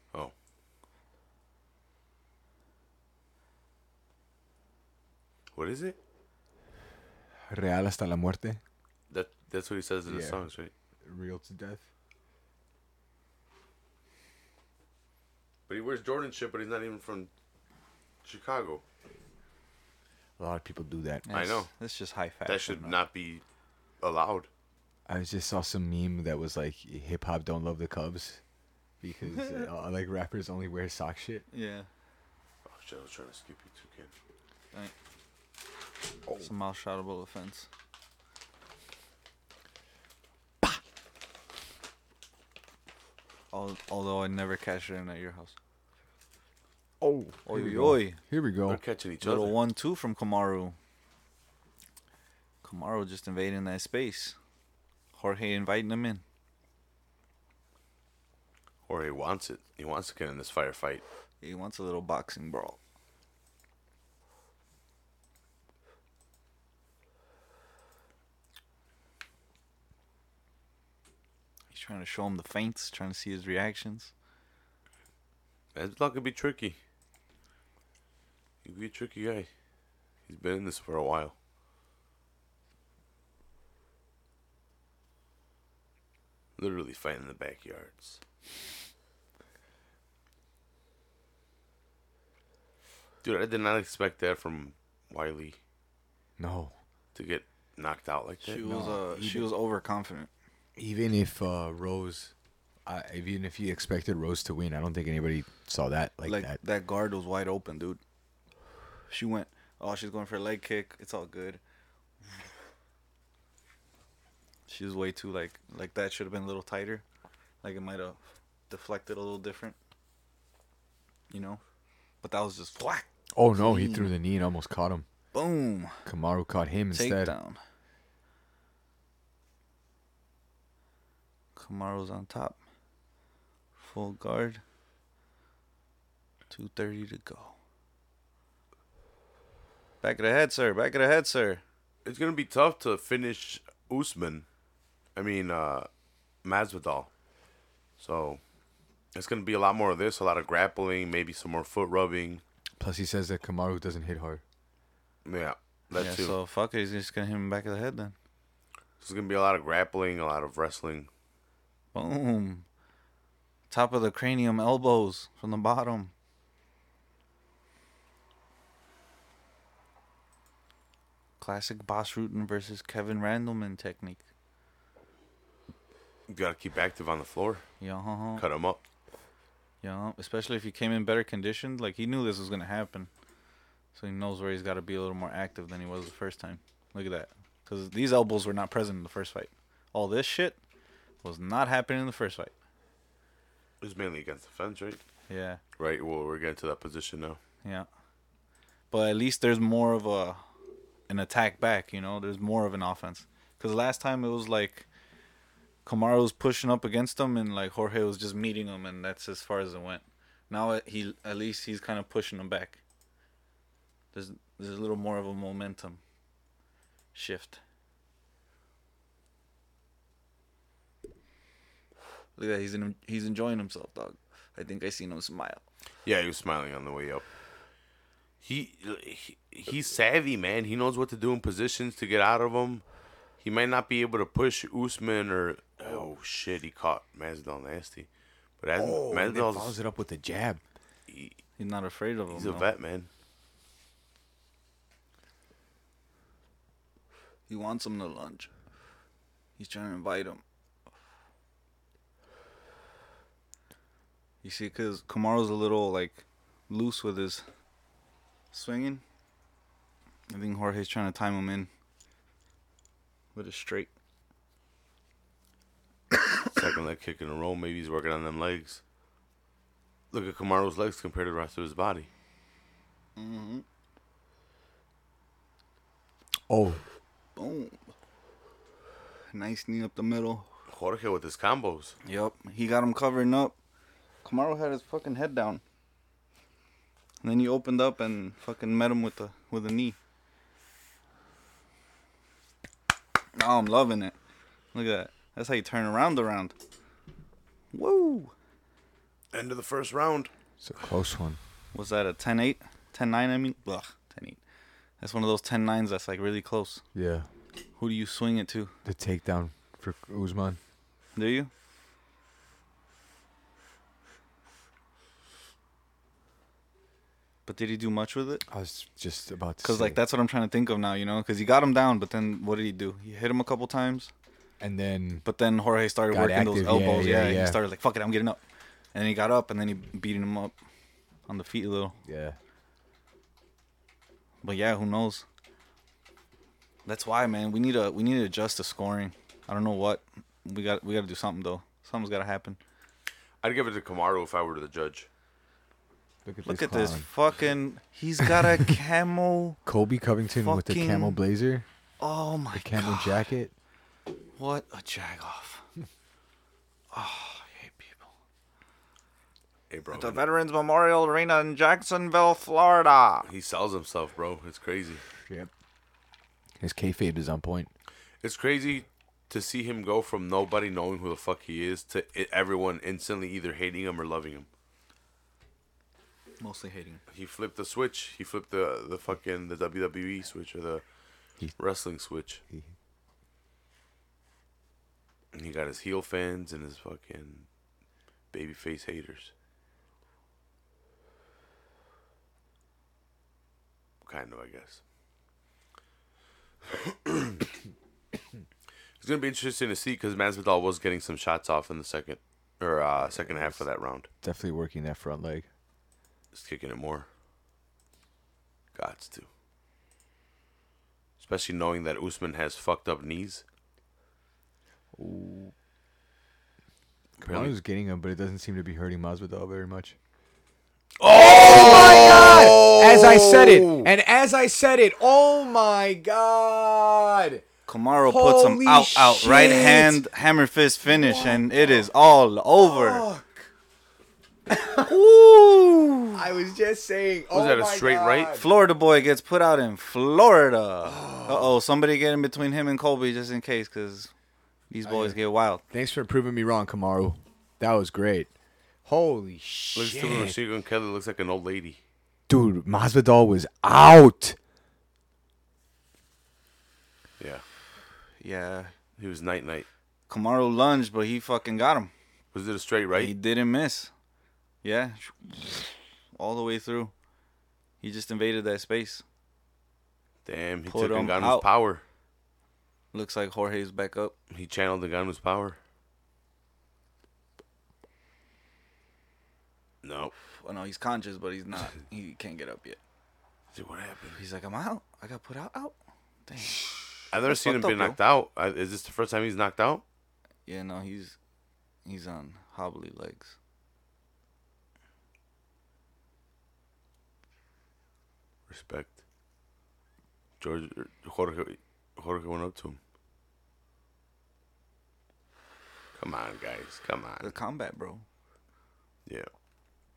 Oh, what is it? Real hasta la muerte. That that's what he says in his Yeah. songs, right? Real to death. But he wears Jordan shit, but he's not even from Chicago. A lot of people do that. I know. That's just high fashion. That should man. not be allowed. I just saw some meme that was like hip hop don't love the Cubs because uh, like rappers only wear sock shit. Yeah. Oh shit! I was trying to skip you too, kid. Right. Oh. It's a malshottable offense. Al- Although I never cashed in at your house. Oh, Oi, here we oi, go. oi. Here We're we go. catching each other. Little one two from Kamaru. Kamaru just invading that space. Jorge inviting him in. Or he wants it. He wants to get in this firefight. He wants a little boxing brawl. He's trying to show him the feints, trying to see his reactions. That's not gonna be tricky. He'd be a tricky guy. He's been in this for a while. Literally fighting in the backyards. Dude, I did not expect that from Wiley No, to get knocked out like that. She was uh, she was overconfident. even if uh, Rose, I, even if you expected Rose to win, I don't think anybody saw that like, Like, that. that. guard was wide open, dude. She went, oh, she's going for a leg kick. It's all good. She was way too like like that should have been a little tighter. Like it might have deflected a little different. You know? But that was just whack. Oh no, he threw the knee and almost caught him. Boom. Kamaru caught him instead. Takedown. Kamaro's on top. Full guard. 2.30 to go. Back of the head, sir. Back of the head, sir. It's gonna be tough to finish Usman. I mean, uh, Masvidal. So it's gonna be a lot more of this, a lot of grappling, maybe some more foot rubbing. Plus, he says that Kamaru doesn't hit hard. Yeah, that's yeah, too. so fuck it. He's just going to hit him back of the head then. It's gonna be a lot of grappling, a lot of wrestling. Boom. Top of the cranium, elbows from the bottom. Classic Boss Rutan versus Kevin Randleman technique. You gotta keep active on the floor. Yeah. uh-huh. Cut him up. Yeah, especially if he came in better conditioned. Like he knew this was gonna happen, so he knows where he's got to be a little more active than he was the first time. Look at that, because these elbows were not present in the first fight. All this shit was not happening in the first fight. It was mainly against the fence, right? Yeah, Right. Well, we're getting to that position now. yeah. But at least there's more of a an attack back. You know, there's more of an offense. Because last time it was like Kamara was pushing up against him, and like Jorge was just meeting him, and that's as far as it went. Now it- he at least he's kind of pushing him back. There's there's a little more of a momentum shift. Look at that, he's in, he's enjoying himself, dog. I think I seen him smile. Yeah, he was smiling on the way up. He, he he's savvy, man. He knows what to do in positions to get out of them. He might not be able to push Usman or oh shit, he caught Masvidal nasty. But as and then follows Masvidal's it up with a jab. He's not afraid of him. he's a though. vet, man. He wants him to lunge. He's trying to invite him. You see, because Kamaro's a little like loose with his swinging. I think Jorge's trying to time him in with a straight. Second leg kick in a row. Maybe he's working on them legs. Look at Kamaro's legs compared to the rest of his body. Oh, Boom. Nice knee up the middle. Jorge with his combos. Yep, he got him covering up. Kamaro had his fucking head down. And then he opened up and fucking met him with the with a knee. Oh, I'm loving it. Look at that. That's how you turn around around. Woo! End of the first round. it's a close one. Was that a 10-8? 10-9 I mean? Ugh, 10-8. That's one of those 10-9s that's like really close. Yeah, Who do you swing it to? the takedown for Usman. Do you? But did he do much with it? I was just about to. Because like say. that's what I'm trying to think of now, you know. Because he got him down, but then what did he do? He hit him a couple times, and then but then Jorge started Got working those active, yeah, elbows. yeah, Yeah, yeah. he started like fuck it, I'm getting up, and then he got up, and then he beating him up on the feet a little. yeah, But yeah, who knows? That's why, man. We need to we need to adjust the scoring. I don't know what we got. We got to do something though. Something's got to happen. I'd give it to Kamaru if I were the judge. look at Look this. at this clown. fucking. He's got a camo. Kobe Covington with the camel fucking- blazer, Oh my camel god! jacket. What a jag off. oh, I hate people. Hey, bro. The Veterans Memorial Arena in Jacksonville, Florida. He sells himself, bro. It's crazy. Yep. His kayfabe is on point. It's crazy to see him go from nobody knowing who the fuck he is to i- everyone instantly either hating him or loving him. Mostly hating. He flipped the switch. He flipped the the fucking the WWE switch or the He- wrestling switch. He- And he got his heel fans and his fucking babyface haters. Kind of, I guess. it's gonna be interesting to see because Masvidal was getting some shots off in the second or uh, second half of that round. Definitely working that front leg. He's kicking it more. Gots to. Especially knowing that Usman has fucked up knees. Apparently- Kamaru's getting him, but it doesn't seem to be hurting Masvidal very much. Oh my god! As I said it, and as I said it, oh my god! Kamaro puts him Holy out, out, right shit. hand, hammer fist finish, and it is all over. Ooh! I was just saying. Was oh that a my straight right? God. Florida boy gets put out in Florida. Uh oh, somebody get in between him and Colby just in case, because these boys get wild. Thanks for proving me wrong, Kamaru. That was great. Holy Looks to shit, him, Sugar and Kelly looks like an old lady. dude! Masvidal was out. Yeah. Yeah. He was night night. Kamaro lunged, but he fucking got him. Was it a straight He right? didn't miss. Yeah. All the way through. He just invaded that space. Damn, he Pulled took him Ngannou's out. power. Looks like Jorge's back up. He channeled Ngannou's power. No. Well, no, he's conscious, but he's not. He can't get up yet. Dude, what happened? He's like, I'm out. I got put out. Out. Damn. I've never seen him fucked be up, bro. knocked out. I, is this the first time he's knocked out? Yeah, no, he's he's on hobbly legs. Respect. George er, Jorge Jorge went up to him. Come on, guys. Come The on. combat, bro. Yeah.